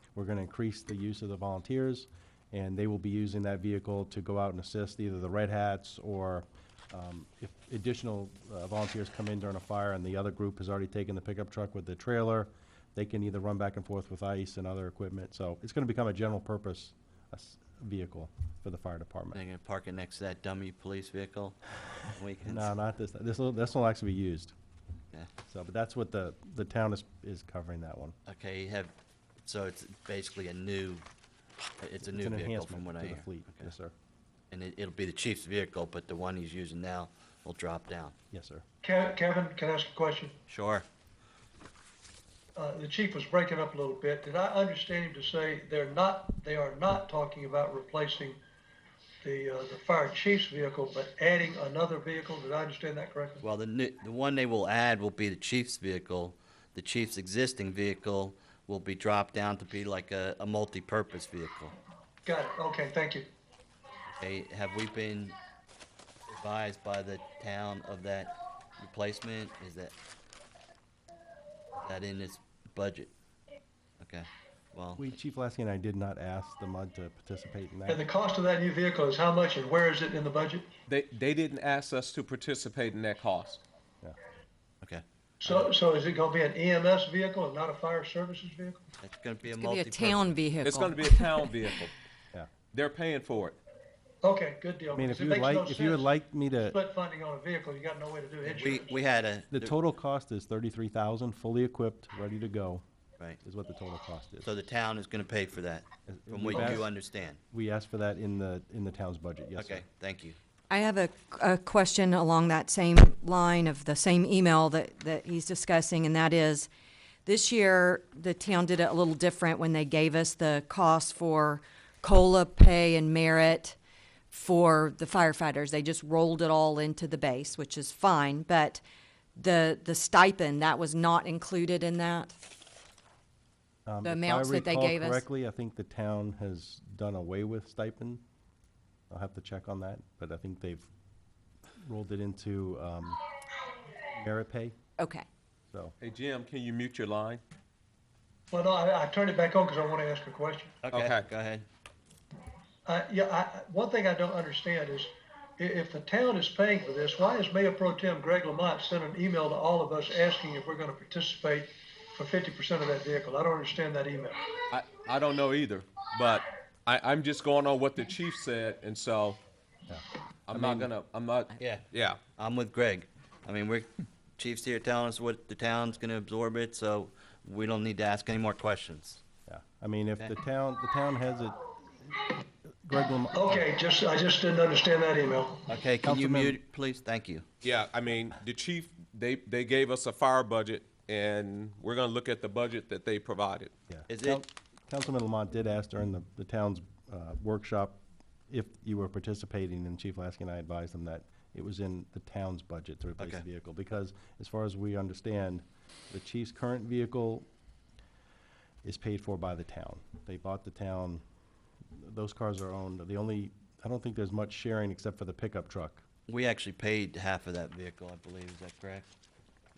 We're gonna increase the use of the volunteers, and they will be using that vehicle to go out and assist either the Red Hats or, um, if additional uh, volunteers come in during a fire and the other group has already taken the pickup truck with the trailer, they can either run back and forth with ice and other equipment, so it's gonna become a general purpose uh, s- vehicle for the fire department. They're gonna park it next to that dummy police vehicle on weekends? No, not this, this will, this will actually be used, Yeah. so, but that's what the, the town is, is covering that one. Okay, you have, so it's basically a new, It's it's a new an vehicle enhancement from what I to hear. the fleet, Okay. yes, sir, And it, it'll be the chief's vehicle, but the one he's using now will drop down. yes, sir. Ke- Kevin, can I ask a question? Sure. Uh, The chief was breaking up a little bit. Did I understand him to say they're not, they are not talking about replacing the, uh, the fire chief's vehicle, but adding another vehicle? Did I understand that correctly? Well, the new, the one they will add will be the chief's vehicle. The chief's existing vehicle will be dropped down to be like a, a multi-purpose vehicle. Got it. Okay, thank you. Okay, have we been advised by the town of that replacement? Is that, is that in its budget? Okay, well, We, Chief Lasky and I did not ask the MUD to participate in that. And the cost of that new vehicle is how much and where is it in the budget? They, they didn't ask us to participate in that cost. Yeah. okay. So, so is it gonna be an EMS vehicle and not a fire services vehicle? That's gonna be a It's gonna multi be a town vehicle. It's gonna be a town vehicle. Yeah. They're paying for it. Okay, good deal. I mean, if because it you would makes no like, if you would sense. like me to, Split funding on a vehicle, you got no way to do We, insurance. we had a, The total cost is thirty-three thousand, fully equipped, ready to go, right, is what the total cost is. so the town is gonna pay for that, from what we've asked- you understand. We asked for that in the, in the town's budget, yes, sir. Okay, thank you. I have a, a question along that same line of the same email that, that he's discussing, and that is, this year, the town did it a little different when they gave us the cost for COLA pay and merit for the firefighters. They just rolled it all into the base, which is fine, but the, the stipend, that was not included in that? Um, The amounts that they gave If I recall us? correctly, I think the town has done away with stipend. I'll have to check on that, but I think they've rolled it into, um, merit pay, Okay. so. Hey, Jim, can you mute your line? Well, no, I, I turned it back on because I want to ask a question. Okay, Okay. go ahead. I yeah, I, I- one thing I don't understand is i- if the town is paying for this, why has Mayor Pro Tem Greg Lamont sent an email to all of us asking if we're going to participate for 50% of that vehicle? I don't understand that email. I, I don't know either, but I, I'm just going on what the chief said, and so I'm not gonna, I'm not, Yeah. yeah. I'm with Greg. I mean, we're, chief's here telling us what the town's gonna absorb it, so we don't need to ask any more questions. Yeah, I mean, if Okay. the town, the town has it, Greg Lam- Oh, Okay, just I just didn't understand that email. Okay, can you Councilmember- mute, please? Thank you. Yeah, I mean, the chief, they, they gave us a fire budget, and we're gonna look at the budget that they provided. Yeah. Is Coun- it- Councilman Lamont did ask during the, the town's, uh, workshop if you were participating, and Chief Lasky and I advised him that it was in the town's budget to replace the Okay. vehicle, because as far as we understand, the chief's current vehicle is paid for by the town. They bought the town, those cars are owned, the only, I don't think there's much sharing except for the pickup truck. We actually paid half of that vehicle, I believe, is that correct?